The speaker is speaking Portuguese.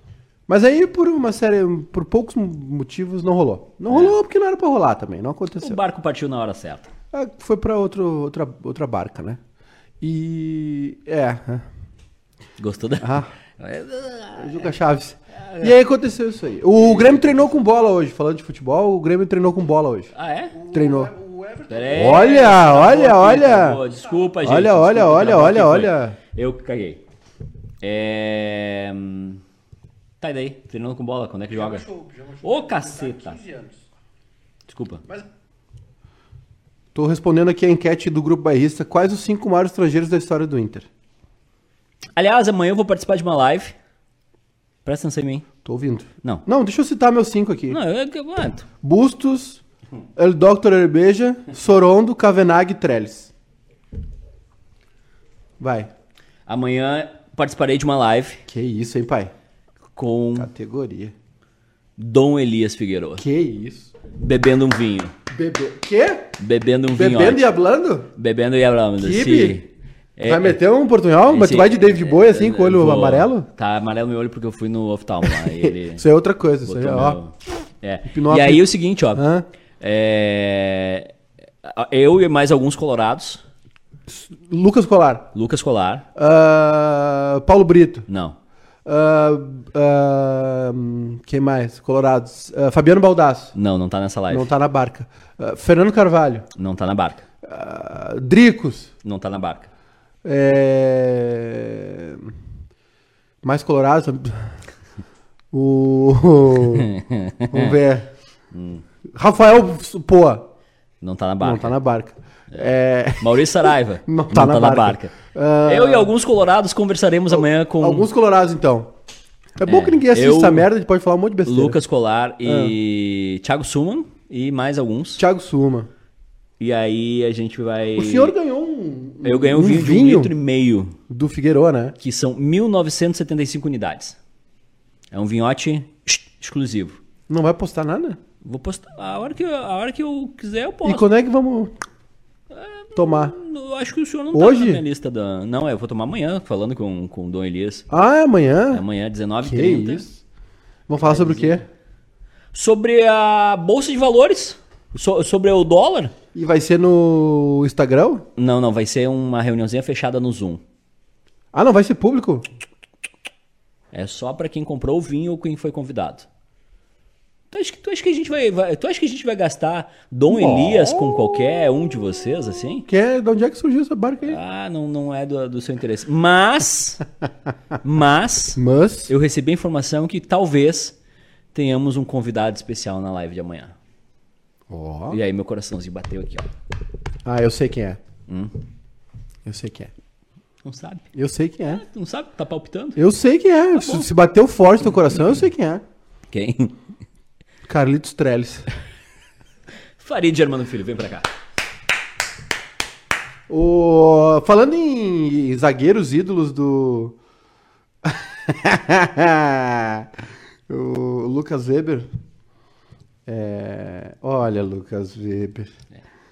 Mas aí, por uma série, por poucos motivos, não rolou. Não rolou porque não era pra rolar também, não O aconteceu. barco partiu na hora certa. Ah, Foi pra outro, outra, outra barca, né? E. É. é. Gostou da. Ah, Juca Chaves. E aí aconteceu isso aí. O Grêmio treinou com bola hoje. Falando de futebol, o Grêmio treinou com bola hoje. Ah, é? Treinou. Pera aí. Olha, Travou olha, aqui, olha. travou. Desculpa, gente. Olha, olha, desculpa, olha, olha, aqui, olha. foi. Eu que caguei. É... hum, Tá, e daí? Treinando com bola, quando é que joga? Ô, caceta. Desculpa. Tô respondendo aqui a enquete do Grupo Bairrista. Quais os cinco maiores estrangeiros da história do Inter? Aliás, amanhã eu vou participar de uma live. Presta atenção em mim. Tô ouvindo. Não. Não, deixa eu citar meus cinco aqui. Não, eu eu aguento. Bustos, El Dr. Herbeja, Sorondo, Kavenag e Trellis. Vai. Amanhã participarei de uma live Que isso, hein, pai? com Categoria. Dom Elias Figueiredo. Que isso. Bebendo um vinho. Bebe... Quê? Bebendo um vinho. Bebendo e hablando? Bebendo e hablando. Kibe? sim. É- Vai meter um portunhol? Mas tu vai de David Bowie assim, com o olho Vou. amarelo? Tá amarelo meu olho porque eu fui no oftalmo lá. ele Isso é outra coisa. Isso aí, botou ó. meu- É. E aí o seguinte, ó. É... Eu e mais alguns colorados. Lucas Colar. Lucas Colar. Ah, Paulo Brito. Não. Ah, hum, quem mais? Colorados. Fabiano Baldasso. Não, não tá nessa live. Não tá na barca. Fernando Carvalho. Não tá na barca. Dricos. Não tá na barca. É... Mais colorados. O. Vamos ver. Rafael Poa. Não tá na barca. Não tá na barca. É... Maurício Saraiva. Não tá na barca. Ah, Eu e alguns colorados conversaremos amanhã com Alguns colorados, então. É bom É, que ninguém assiste eu- essa merda, a gente pode falar um monte de besteira. Lucas Colar Ah. e Thiago Suman e mais alguns. Thiago Suma. E aí a gente vai. O senhor ganhou. Eu ganhei um, um vinho, de um litro e meio, do Figueroa, né? que são 1.975 unidades. É um vinhote ex- exclusivo. Não vai postar nada? Vou postar. A hora que, eu- a hora que eu quiser, eu posto. E quando é que vamos tomar? Eu acho que o senhor não Hoje? tá na minha lista da. Não, eu vou tomar amanhã, falando com, com o Dom Elias. Ah, é amanhã? Amanhã, Que 19h30. isso? Vamos falar sobre o quê? Sobre a Bolsa de Valores. So- sobre o dólar. E vai ser no Instagram? Não, não, vai ser uma reuniãozinha fechada no Zoom. Ah, não, vai ser público? É só pra quem comprou o vinho ou quem foi convidado. Tu acha que, tu acha que a gente vai, vai- tu acha que a gente vai gastar Dom Elias com qualquer um de vocês, assim? Que é, de onde é que surgiu essa barca aí? Ah, não, não é do, do seu interesse. Mas, mas, Mas, eu recebi a informação que talvez tenhamos um convidado especial na live de amanhã. Ó. E aí meu coraçãozinho bateu aqui, ó. Ah, eu sei quem é. Hum? Eu sei quem é. Não sabe? Eu sei quem é. Tu não sabe? Tá palpitando? Eu sei quem é. se, se bateu forte no coração, eu sei quem é. Quem? Carlitos Trellis. Farid Germano Filho, vem pra cá. O... Falando em zagueiros ídolos do. o Lucas Weber. É... Olha, Lucas Weber.